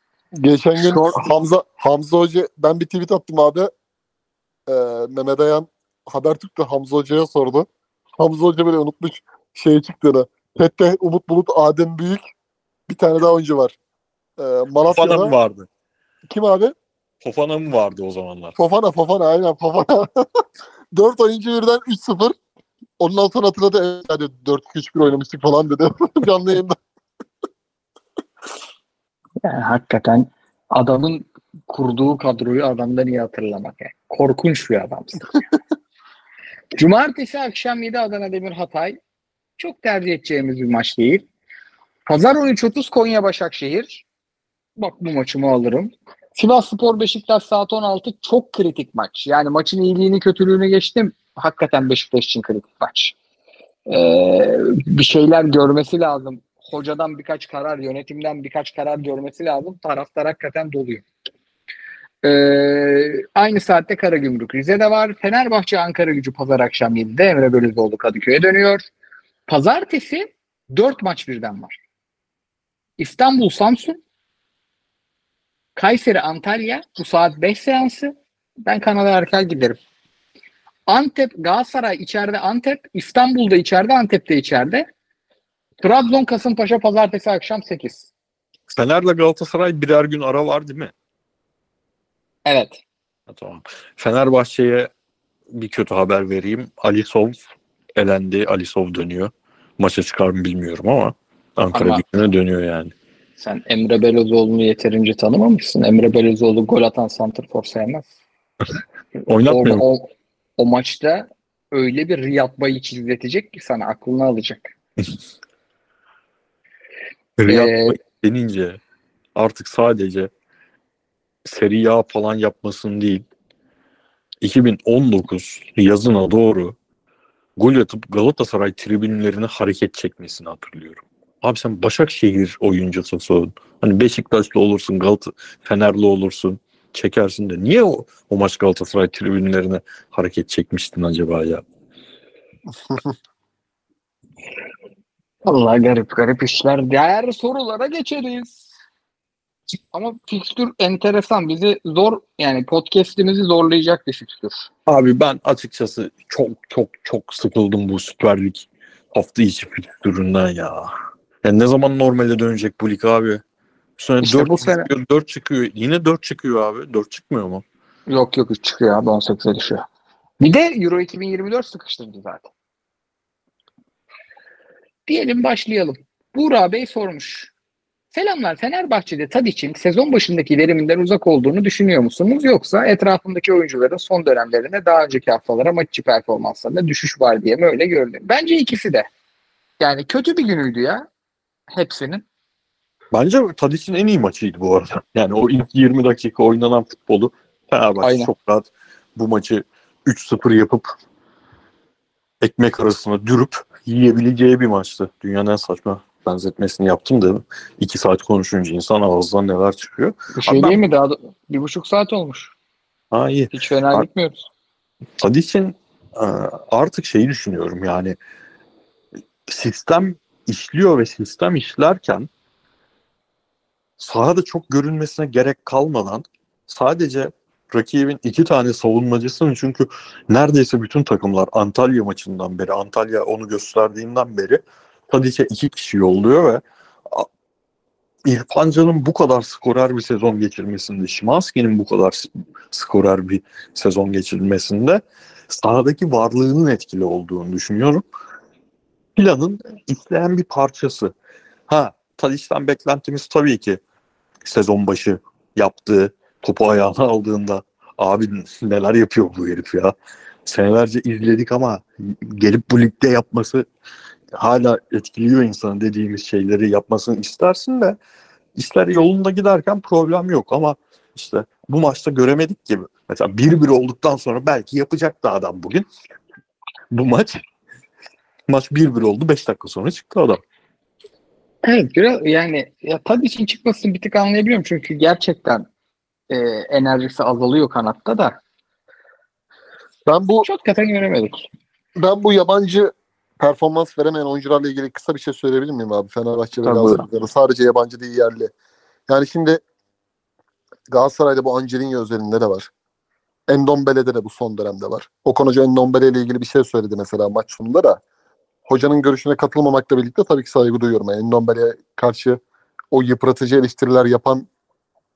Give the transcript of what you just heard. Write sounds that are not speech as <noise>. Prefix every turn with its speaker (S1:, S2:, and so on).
S1: Geçen gün
S2: Skor-
S1: Hamza Hamza Hoca ben bir tweet attım abi. Ee, Mehmet Ayan Habertürk'te Hamza Hoca'ya sordu. Hamza Hoca böyle unutmuş şey çıktığını. Tette Umut Bulut Adem Büyük bir tane daha oyuncu var. Ee,
S3: Fofana mı
S1: Malatya'da.
S3: vardı?
S1: Kim abi?
S3: Fofana mı vardı o zamanlar?
S1: Fofana Fofana aynen Fofana. <laughs> 4 oyuncu birden 3-0. Ondan sonra hatırladı evet hadi 4-2-3-1 oynamıştık falan dedi. <laughs> Canlı yayında.
S2: Yani hakikaten adamın kurduğu kadroyu adamdan iyi hatırlamak. Yani. Korkunç bir adamsın. <laughs> Cumartesi akşam 7 Adana Demir Hatay. Çok tercih edeceğimiz bir maç değil. Pazar 13.30 Konya Başakşehir. Bak bu maçımı alırım. Sivas Spor Beşiktaş saat 16 çok kritik maç. Yani maçın iyiliğini kötülüğünü geçtim. Hakikaten Beşiktaş için kritik maç. Ee, bir şeyler görmesi lazım. Hocadan birkaç karar, yönetimden birkaç karar görmesi lazım. Taraftar hakikaten doluyor. Ee, aynı saatte Karagümrük Rize'de var. Fenerbahçe Ankara gücü pazar akşam 7'de Emre Belözoğlu Kadıköy'e dönüyor. Pazartesi 4 maç birden var. İstanbul Samsun, Kayseri Antalya bu saat 5 seansı. Ben Kanada erken giderim. Antep Galatasaray içeride Antep, İstanbul'da içeride, Antep'te içeride. Trabzon Kasımpaşa pazartesi akşam 8.
S3: Fener'le Galatasaray birer gün ara var değil mi?
S2: Evet.
S3: Ha, tamam. Fenerbahçe'ye bir kötü haber vereyim. Alisov elendi. Alisov dönüyor. Maça çıkar mı bilmiyorum ama Ankara
S2: Ama-
S3: gücüne dönüyor yani.
S2: Sen Emre Belözoğlu'nu yeterince tanımamışsın. Emre Belözoğlu gol atan santrfor sevmez. <laughs>
S3: Oynatmıyor
S2: O, o, o maçta öyle bir Riyad Bayiç izletecek ki sana aklını alacak. <laughs>
S3: Riyad
S2: Ee,
S3: denince artık sadece Serie A falan yapmasın değil 2019 yazına doğru gol atıp Galatasaray tribünlerine hareket çekmesini hatırlıyorum. Abi sen Başakşehir oyuncususun. Hani Beşiktaşlı olursun, Galata Fenerli olursun. Çekersin de niye o, o maç Galatasaray tribünlerine hareket çekmiştin acaba ya? <laughs>
S2: Allah garip garip işler. Diğer sorulara geçeriz. Ama fikstür enteresan. Bizi zor yani podcast'imizi zorlayacak bir fikstür.
S3: Abi ben açıkçası çok çok çok sıkıldım bu Süper Lig hafta içi fikstüründen ya. Yani ne zaman normale dönecek bu lig abi? Sene
S2: İşte
S3: 4
S2: bu sene-
S3: çıkıyor, 4 çıkıyor. Yine 4 çıkıyor abi. 4 çıkmıyor mu?
S2: Yok yok 3 çıkıyor abi 18'e düşüyor. Bir de Euro 2024 sıkıştırdı zaten. Diyelim başlayalım. Buğra Bey sormuş. Selamlar Fenerbahçe'de Tadic'in sezon başındaki veriminden uzak olduğunu düşünüyor musunuz? Yoksa etrafındaki oyuncuların son dönemlerine daha önceki haftalara maç içi performanslarında düşüş var diye mi öyle gördüm? Bence ikisi de. Yani kötü bir günüydü ya hepsinin.
S3: Bence Tadic'in en iyi maçıydı bu arada. Yani o ilk 20 dakika oynanan futbolu Fenerbahçe
S2: Aynen.
S3: çok rahat bu maçı 3-0 yapıp ekmek arasına dürüp yiyebileceği bir maçtı. Dünyanın en saçma benzetmesini yaptım da 2 saat konuşunca insan ağzından neler çıkıyor.
S2: Bir şey
S3: Abi ben-
S2: değil mi? Daha da, bir buçuk saat olmuş.
S3: Ha iyi.
S2: Hiç fena
S3: Abi-
S2: gitmiyoruz.
S3: Tadic'in e, artık şeyi düşünüyorum yani sistem işliyor ve sistem işlerken sahada çok görünmesine gerek kalmadan sadece rakibin iki tane savunmacısının çünkü neredeyse bütün takımlar Antalya maçından beri Antalya onu gösterdiğinden beri Tadic'e iki kişi yolluyor ve a- İrfan Can'ın bu kadar skorer bir sezon geçirmesinde, Şimanski'nin bu kadar skorer bir sezon geçirmesinde sahadaki varlığının etkili olduğunu düşünüyorum. Planın işleyen bir parçası. Ha, Tadic'ten beklentimiz tabii ki sezon başı yaptığı topu ayağına aldığında abi neler yapıyor bu herif ya. Senelerce izledik ama gelip bu ligde yapması hala etkiliyor insanı dediğimiz şeyleri yapmasını istersin de işler yolunda giderken problem yok ama işte bu maçta göremedik gibi. Mesela 1-1 olduktan sonra belki yapacaktı adam bugün. Bu maç maç 1-1 oldu 5 dakika sonra çıktı adam.
S2: Evet biraz yani ya tabii için çıkmasını bir tık anlayabiliyorum çünkü gerçekten e, enerjisi azalıyor kanatta da.
S1: Ben bu
S2: Çok hakikaten göremedik.
S1: ben bu yabancı performans veremeyen oyuncularla ilgili kısa bir şey söyleyebilir miyim abi? Fenerbahçe ve. Galatasaray'da sadece yabancı değil yerli. Yani şimdi Galatasaray'da bu Angelino özelinde de var. Endombele'de de bu son dönemde var. Okan Hoca Endombele ile ilgili bir şey söyledi mesela maç sonunda da. Hocanın görüşüne katılmamakla birlikte tabii ki saygı duyuyorum. Yani Endombele'ye karşı o yıpratıcı eleştiriler yapan